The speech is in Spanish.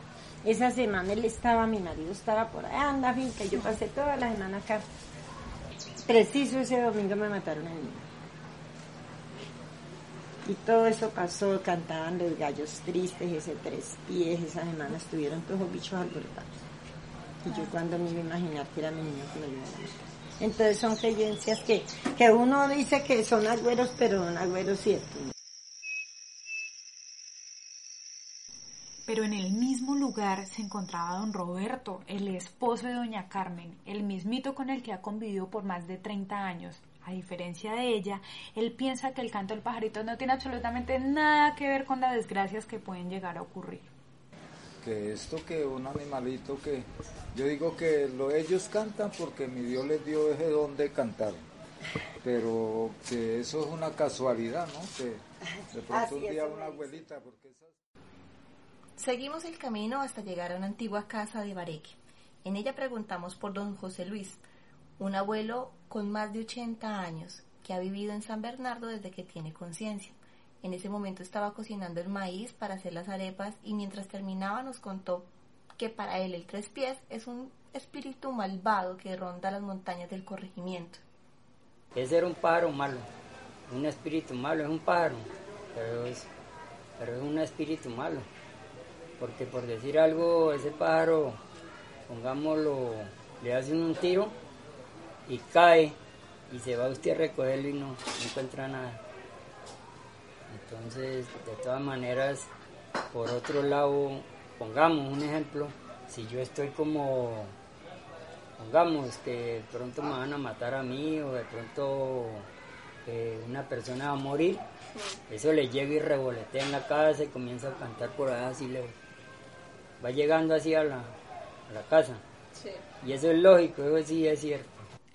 Esa semana él estaba, mi marido estaba por allá, anda, fin, que yo pasé toda la semana acá. Preciso ese domingo me mataron al niño. Y todo eso pasó, cantaban los gallos tristes, ese tres pies, esa semana estuvieron todos los bichos alborotados. Y yo cuando me iba a imaginar que era mi niño que me iba a matar. Entonces son creencias que, que uno dice que son agüeros, pero son agüeros ciertos. Pero en el mismo lugar se encontraba don Roberto, el esposo de doña Carmen, el mismito con el que ha convivido por más de 30 años. A diferencia de ella, él piensa que el canto del pajarito no tiene absolutamente nada que ver con las desgracias que pueden llegar a ocurrir. Que esto que un animalito que yo digo que lo ellos cantan porque mi Dios les dio ese don de cantar. Pero que eso es una casualidad, ¿no? Que de pronto un día una abuelita porque esas Seguimos el camino hasta llegar a una antigua casa de Bareque. En ella preguntamos por don José Luis, un abuelo con más de 80 años que ha vivido en San Bernardo desde que tiene conciencia. En ese momento estaba cocinando el maíz para hacer las arepas y mientras terminaba nos contó que para él el tres pies es un espíritu malvado que ronda las montañas del corregimiento. Ese era un pájaro malo, un espíritu malo, es un pájaro, pero es, un espíritu malo porque por decir algo, ese pájaro, pongámoslo, le hacen un tiro y cae y se va usted a recogerlo y no, encuentra nada. Entonces, de todas maneras, por otro lado, pongamos un ejemplo, si yo estoy como, pongamos que de pronto me van a matar a mí o de pronto eh, una persona va a morir, eso le llega y revolotea en la casa y comienza a cantar por ahí así le va llegando así a la, casa. Y eso es lógico, eso sí es cierto.